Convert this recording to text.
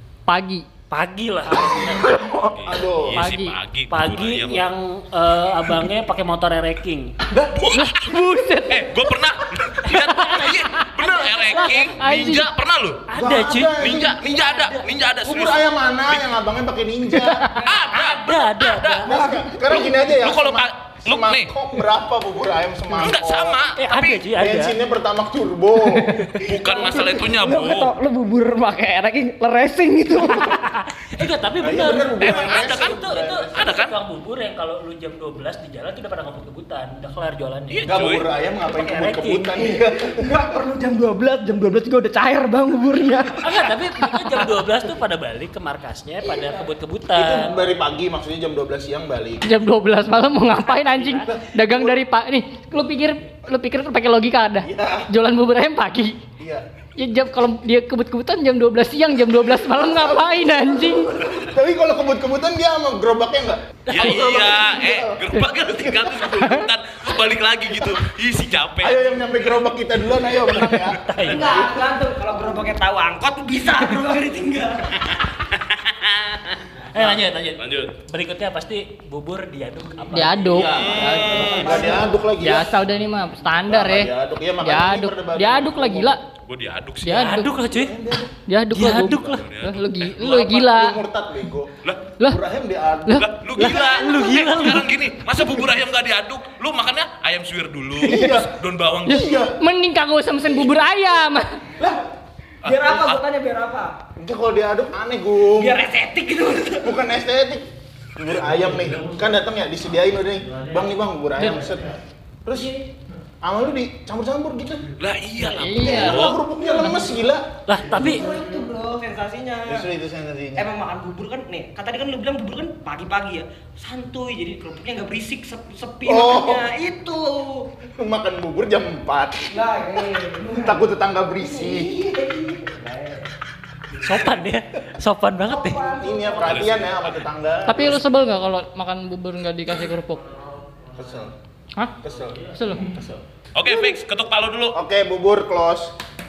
Pagi. pagi lah Aduh. Iya sih, Pagi. pagi ya, pagi Iya, gua ayam. yang eh, abangnya pakai motor ereking Buset. eh gua pernah lihat iya bener ereking ninja pernah lu ada Gak cuy ada. ninja ninja ada ninja ada Bubur serius ayam mana yang abangnya pakai ninja? ada ada ada, ada. Nah, sekarang gini aja ya. lu kalau sema- pa- lu nih. semangkok berapa bubur ayam semangkok? enggak sama eh ada tapi cuy ada Bensinnya pertama turbo. Iya, bukan masalah itunya Lu ketok, bu lu bubur pakai erek leresing gitu. Eh, enggak tapi Nah, iya bener bener bubur Emang ayam. ada kan? itu itu Ada kan? Iya, tukang bubur yang kalau lu jam 12 di jalan tuh udah pada ngebut-ngebutan udah kelar jualannya Iya. Enggak cuy. bubur ayam ngapain Pakai kebut-kebutan dia. Nggak perlu jam 12, jam 12 juga udah cair bang buburnya. Ah, enggak tapi mereka jam 12 tuh pada balik ke markasnya pada Itu kebut-kebutan dari pagi maksudnya jam 12 siang balik. Jam 12 malam mau ngapain anjing? Dagang dari pak nih, lu pikir lu pikir pakai logika ada? Iya. Jualan bubur ayam pagi. Iya. Ya jam kalau dia kebut-kebutan jam 12 siang, jam 12 malam ngapain anjing? Tapi kalau kebut-kebutan dia sama gerobaknya enggak? Ya iya, eh gerobaknya harus diganti sebentar, terus balik lagi gitu. Ih Ayo si capek. yang nyampe gerobak kita duluan ayo menang ya. Enggak, gantung. Kalau gerobaknya tahu angkot bisa gerobaknya ditinggal. eh lanjut lanjut Lanjut. berikutnya pasti bubur diaduk apa Diaduk. Iya. Enggak diaduk lagi ya. Biasa udah nih mah standar Nah, ya. diaduk. Iya, makanya ini Diaduk. perdebatan. Diaduk lah gila. Gue diaduk sih. diaduk Diaduk. lah cuy Diaduk lah. gua. Diaduk lah. Lah, Lu gi- lu gila. Lu murtad bego. Lah, Lah, Ibrahim diaduk. lah, Lu lu gila. gila, Eh, lu. sekarang gini, masa bubur ayam gak diaduk? Lu makannya ayam suwir dulu, Iya. daun bawang. Iya. mending kagak usah mesen bubur ayam. Lah, Biar apa? Gue tanya biar apa? enggak kalau diaduk aneh, Gung. Biar estetik gitu. Bukan estetik. Bubur ayam nih. Kan datang ya disediain udah nih. Bang nih Bang bubur ayam set. Terus sama lu dicampur-campur gitu. Lah iya lah. Iya. Wah, kerupuknya lemes gila. lah tapi Itu bro sensasinya. Justru itu sensasinya. Emang makan bubur kan nih, kata tadi kan lu bilang bubur kan pagi-pagi ya, santuy jadi kerupuknya nggak berisik, sep- sepi Iya. Oh. makanya itu. Makan bubur jam 4. Lah, eh, Takut tetangga berisik. sopan ya sopan banget ya ini ya perhatian ya sama tetangga Tapi lu sebel nggak kalau makan bubur nggak dikasih kerupuk? kesel Hah? kesel Kesel lu? kesel Oke, fix, ketuk palu dulu. oke bubur close